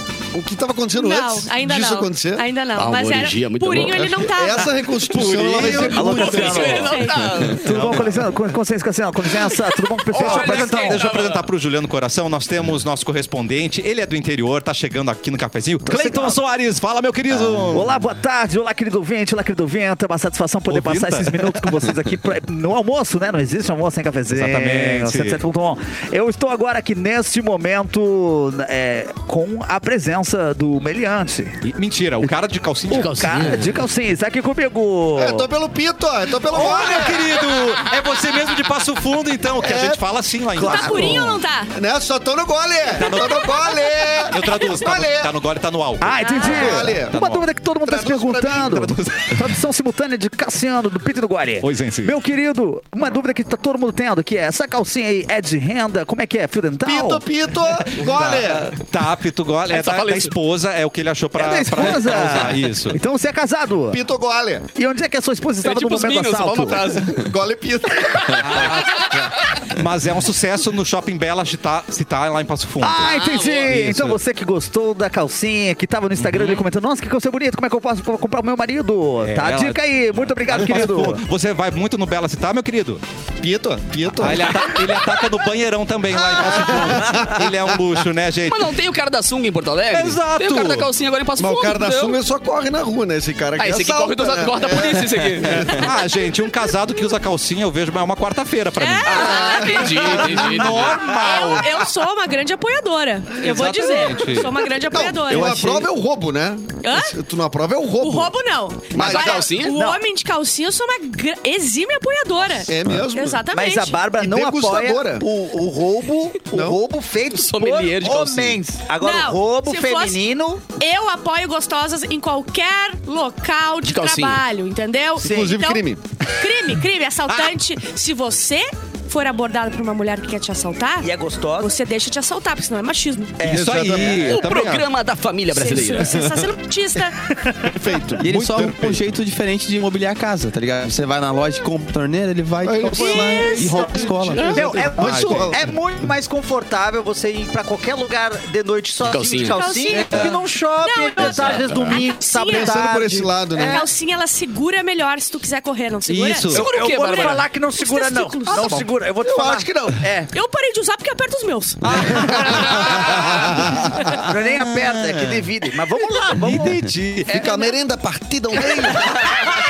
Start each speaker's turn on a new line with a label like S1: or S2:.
S1: o que estava acontecendo
S2: Não,
S1: antes
S2: ainda
S1: disso
S2: não.
S1: acontecer?
S2: Ainda não.
S3: Ah, uma
S2: mas era
S3: orgia muito
S2: purinho
S3: louca.
S2: ele não tá. tava.
S1: Essa é reconstrução ela vai ser
S4: Alô,
S1: muito
S4: Cassiano.
S3: Ele não tá.
S5: Tudo bom, com licença? Com com licença, Cassiano? Com licença, tudo bom, pessoal?
S3: Olha
S5: Apresenta-
S3: quem
S6: Deixa eu
S3: tá lá.
S6: apresentar um. pro Juliano Coração. Nós temos nosso correspondente. Ele é do interior, tá chegando aqui no cafezinho. Cleiton Soares, fala, meu querido.
S5: Olá, boa tarde. Olá, querido ouvinte. Olá, querido vento. É uma satisfação poder
S6: Ouvinta.
S5: passar esses minutos com vocês aqui pra- no almoço, né? Não existe almoço sem cafezinho.
S6: Exatamente.
S5: 107.1. Eu estou agora aqui, neste momento, é, com a presença do Meliante.
S6: Ih, Mentira, o cara de calcinha.
S5: O cara de calcinha. Está aqui comigo.
S1: É, eu tô pelo pito, ó, eu tô pelo.
S6: Ô, meu querido! É você mesmo de Passo Fundo, então, que a
S1: É.
S6: gente fala assim lá em
S2: Tá purinho ou não tá?
S1: Né? Só tô no gole! Tô Tá no gole!
S6: Eu traduzo. Tá
S1: Gole!
S6: no, tá no gole, tá no álcool.
S5: Ah, entendi.
S1: Olha.
S6: Tá
S5: Uma dúvida que todo mundo está se
S1: Traduz pra
S5: perguntando. Tradução simultânea de Cassiano, do Pito e do Guari.
S6: Oi, Zenzi.
S5: Meu querido, uma dúvida que tá todo mundo tendo, que é, essa calcinha aí é de renda? Como é que é? Fio dental?
S1: Pito, pito, gole!
S6: Tá apto, gole. É
S3: Só
S6: da,
S3: falei
S6: da
S3: isso.
S6: esposa, é o que ele achou pra,
S5: É da
S6: pra-
S5: esposa?
S6: pra usar. Isso.
S5: Então você é casado?
S1: Pito, gole!
S5: E onde é que a sua esposa
S3: É
S5: estava
S3: tipo
S5: no
S3: os
S5: momento do
S3: Minions, só uma
S5: assalto?
S3: frase.
S1: Gole pito!
S6: Mas é um sucesso no Shopping Bela se tá, se tá lá em Passo Fundo.
S5: Ah, entendi!
S6: boa.
S5: então
S6: Isso.
S5: você que gostou da calcinha, que tava no Instagram ali comentando, nossa, que calcinha bonita, como é que eu posso comprar o meu marido?
S6: É,
S5: tá a
S6: ela-
S5: dica aí, muito obrigado,
S6: Passo
S5: querido.
S6: Fundo. Você vai muito no Bela se tá, meu querido?
S1: Pito, pito!
S6: Ah, ele, ata- ele ataca no banheirão também lá em Passo Fundo. Ele é um luxo, né, gente?
S3: Mas não tem o cara da sunga em Porto Alegre?
S6: Exato.
S3: Tem o cara da calcinha agora em Passo
S1: Mas
S3: Fundo.
S1: o cara da
S3: entendeu?
S1: sunga só corre na rua, né? Esse cara aqui.
S3: Ah, esse aqui
S1: assalta,
S3: corre dos
S1: né?
S3: guarda da polícia, esse aqui.
S6: Ah, gente, um casado que usa calcinha, eu vejo, mas é uma quarta-feira pra mim.
S3: Ah, entendi, entendi.
S6: Normal.
S2: Eu sou uma grande apoiadora. Eu vou dizer.
S6: Exatamente.
S2: Sou uma grande
S1: Não,
S2: apoiadora.
S1: eu aprovo é o roubo, né?
S2: Hã?
S1: Tu não aprova é o roubo.
S2: O roubo não.
S3: Mas a
S2: Agora,
S3: calcinha?
S2: O
S5: Não.
S2: homem de calcinha, eu sou uma gra- exímia apoiadora.
S1: É mesmo?
S2: Exatamente.
S5: Mas a Bárbara
S1: E
S5: não
S1: degustadora.
S5: apoia o, o roubo, o
S1: Não.
S5: roubo feito
S3: Sommelier de
S5: por
S3: calcinha.
S5: homens. Agora,
S2: Não,
S5: o roubo
S2: se fosse-
S5: feminino...
S2: Eu apoio gostosas em qualquer local de,
S3: De calcinha.
S2: trabalho, entendeu? Então,
S1: Inclusive crime.
S2: Crime, crime, assaltante. Se você for abordado por uma mulher que quer te assaltar,
S5: E é gostosa.
S2: você deixa te assaltar, porque senão é machismo.
S6: É isso aí. eu
S3: O
S6: também acho.
S3: programa da
S5: é
S3: família brasileira.
S2: Você está sendo putista.
S1: Perfeito.
S4: E ele
S1: Muito
S4: só
S1: perfeito.
S4: um jeito diferente de imobiliar a casa, tá ligado? Você vai na loja e compra torneira, ele vai
S1: Aí
S4: e põe lá e rouba a escola.
S5: Meu, é, muito,
S1: gente.
S5: é muito mais confortável você ir pra qualquer lugar de noite sozinho
S3: calcinha.
S5: de calcinha,
S2: Calcinha.
S5: do que num shopping,
S2: Não,
S5: não,
S2: eu-
S5: tarde,
S2: eu-
S5: domingo,
S2: Calcinha.
S5: sábado à
S1: Pensando por
S5: tarde.
S1: esse lado,
S2: A
S1: né?
S2: calcinha, ela segura melhor se tu quiser correr, não segura?
S6: Isso.
S5: Eu,
S3: Segura o
S5: eu
S3: quê,
S5: vou te
S3: Bárbara?
S5: falar que não segura, não.
S2: testículos.
S5: não
S2: Ah, tá bom.
S5: segura, eu vou te
S1: Eu
S5: falar.
S1: acho que não.
S5: É,
S2: Eu parei de usar porque eu aperto os meus.
S5: eu nem aperta, é que divide. Mas vamos lá, vamos
S3: É.
S5: lá.
S6: Entendi.
S3: né?
S1: Fica a merenda partida ao meio.